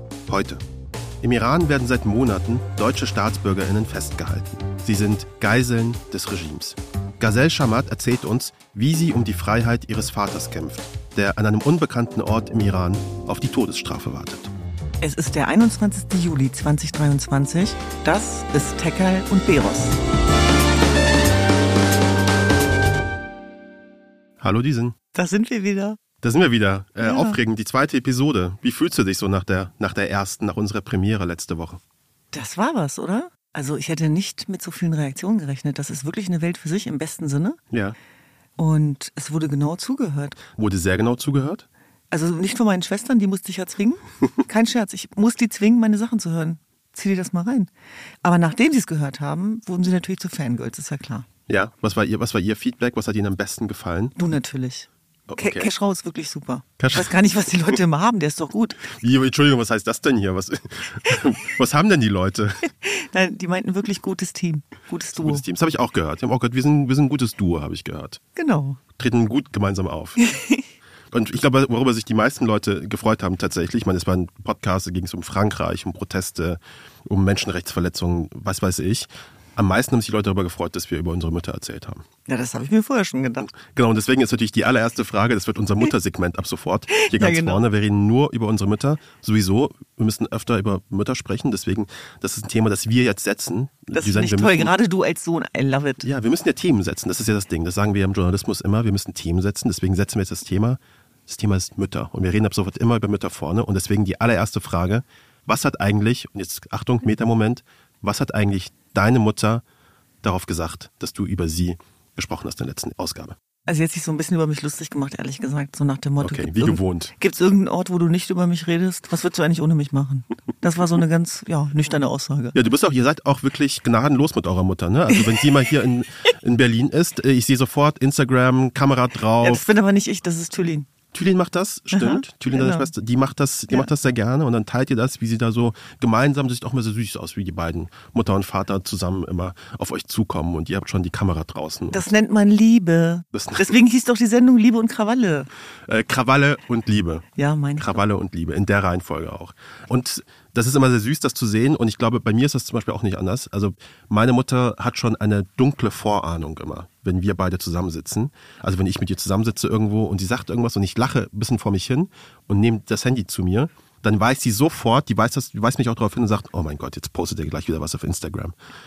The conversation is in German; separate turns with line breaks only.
Heute. Im Iran werden seit Monaten deutsche StaatsbürgerInnen festgehalten. Sie sind Geiseln des Regimes. Gazelle Shamat erzählt uns, wie sie um die Freiheit ihres Vaters kämpft, der an einem unbekannten Ort im Iran auf die Todesstrafe wartet.
Es ist der 21. Juli 2023. Das ist Tekal und Beros.
Hallo Diesen.
Da sind wir wieder.
Da sind wir wieder. Äh,
Ja.
Aufregend, die zweite Episode. Wie fühlst du dich so nach der, nach der ersten, nach unserer Premiere letzte Woche?
Das war was, oder? Also ich hätte nicht mit so vielen Reaktionen gerechnet. Das ist wirklich eine Welt für sich im besten Sinne.
Ja.
Und es wurde genau zugehört.
Wurde sehr genau zugehört?
Also nicht von meinen Schwestern, die musste ich ja zwingen. Kein Scherz, ich muss die zwingen, meine Sachen zu hören. Zieh dir das mal rein. Aber nachdem sie es gehört haben, wurden sie natürlich zu Fangirls, ist ja klar.
Ja. Was war ihr, was war ihr Feedback? Was hat Ihnen am besten gefallen?
Du natürlich.
Okay.
Okay. Cash ist wirklich super.
Cash-
Ich weiß gar nicht, was die Leute immer haben, der ist doch gut.
Wie, Entschuldigung, was heißt das denn hier? Was, was haben denn die Leute?
Nein, die meinten wirklich gutes Team, gutes Duo.
Gutes Team. Das habe ich auch gehört. Die haben auch gehört, wir sind, wir sind ein gutes Duo, habe ich gehört.
Genau.
Treten gut gemeinsam auf. Und ich glaube, worüber sich die meisten Leute gefreut haben tatsächlich, ich meine, es waren Podcasts, da ging es um Frankreich, um Proteste, um Menschenrechtsverletzungen, was weiß ich. Am meisten haben sich die Leute darüber gefreut, dass wir über unsere Mütter erzählt haben.
Ja, das habe ich mir vorher schon gedacht.
Genau, und deswegen ist natürlich die allererste Frage, das wird unser Muttersegment ab sofort hier
Ja,
ganz
genau.
vorne. Wir reden nur über unsere Mütter. Sowieso, wir müssen öfter über Mütter sprechen. Deswegen, das ist ein Thema, das wir jetzt setzen.
Das finde ich
wir
toll.
müssen-
Gerade du als Sohn, I love it.
Ja, wir müssen ja Themen setzen. Das ist ja das Ding. Das sagen wir im Journalismus immer. Wir müssen Themen setzen. Deswegen setzen wir jetzt das Thema. Das Thema ist Mütter. Und wir reden ab sofort immer über Mütter vorne. Und deswegen die allererste Frage. Was hat eigentlich, und jetzt Achtung, Meta-Moment, was hat eigentlich deine Mutter darauf gesagt, dass du über sie gesprochen hast in der letzten Ausgabe?
Also jetzt sich so ein bisschen über mich lustig gemacht, ehrlich gesagt, so nach dem Motto.
Okay, wie gewohnt.
Gibt's irgendeinen Ort, wo du nicht über mich redest? Was würdest du eigentlich ohne mich machen? Das war so eine ganz, ja, nüchterne Aussage.
Ja, du bist auch, ihr seid auch wirklich gnadenlos mit eurer Mutter, ne? Also wenn sie mal hier in, in Berlin ist, äh, ich sehe sofort Instagram, Kamera
Ja,
drauf.
das bin aber nicht ich, das ist Thülin.
Thülin macht das, stimmt.
Aha,
Thülin, deine
genau.
Schwester, die macht das, die
Ja.
macht das sehr gerne und dann teilt ihr das, wie sie da so gemeinsam, das sieht auch immer so süß aus, wie die beiden Mutter und Vater zusammen immer auf euch zukommen und ihr habt schon die Kamera draußen.
Das nennt man Liebe. Deswegen hieß doch die Sendung Liebe und Krawalle.
äh, Krawalle und Liebe.
Ja, doch.
Krawalle und Liebe, in der Reihenfolge auch. Und das ist immer sehr süß, das zu sehen. Und ich glaube, bei mir ist das zum Beispiel auch nicht anders. Also meine Mutter hat schon eine dunkle Vorahnung immer, wenn wir beide zusammensitzen. Also wenn ich mit ihr zusammensitze irgendwo und sie sagt irgendwas und ich lache ein bisschen vor mich hin und nehme das Handy zu mir, dann weiß sie sofort, die weiß das, die weist mich auch darauf hin und sagt, oh mein Gott, jetzt postet er gleich wieder was auf Instagram.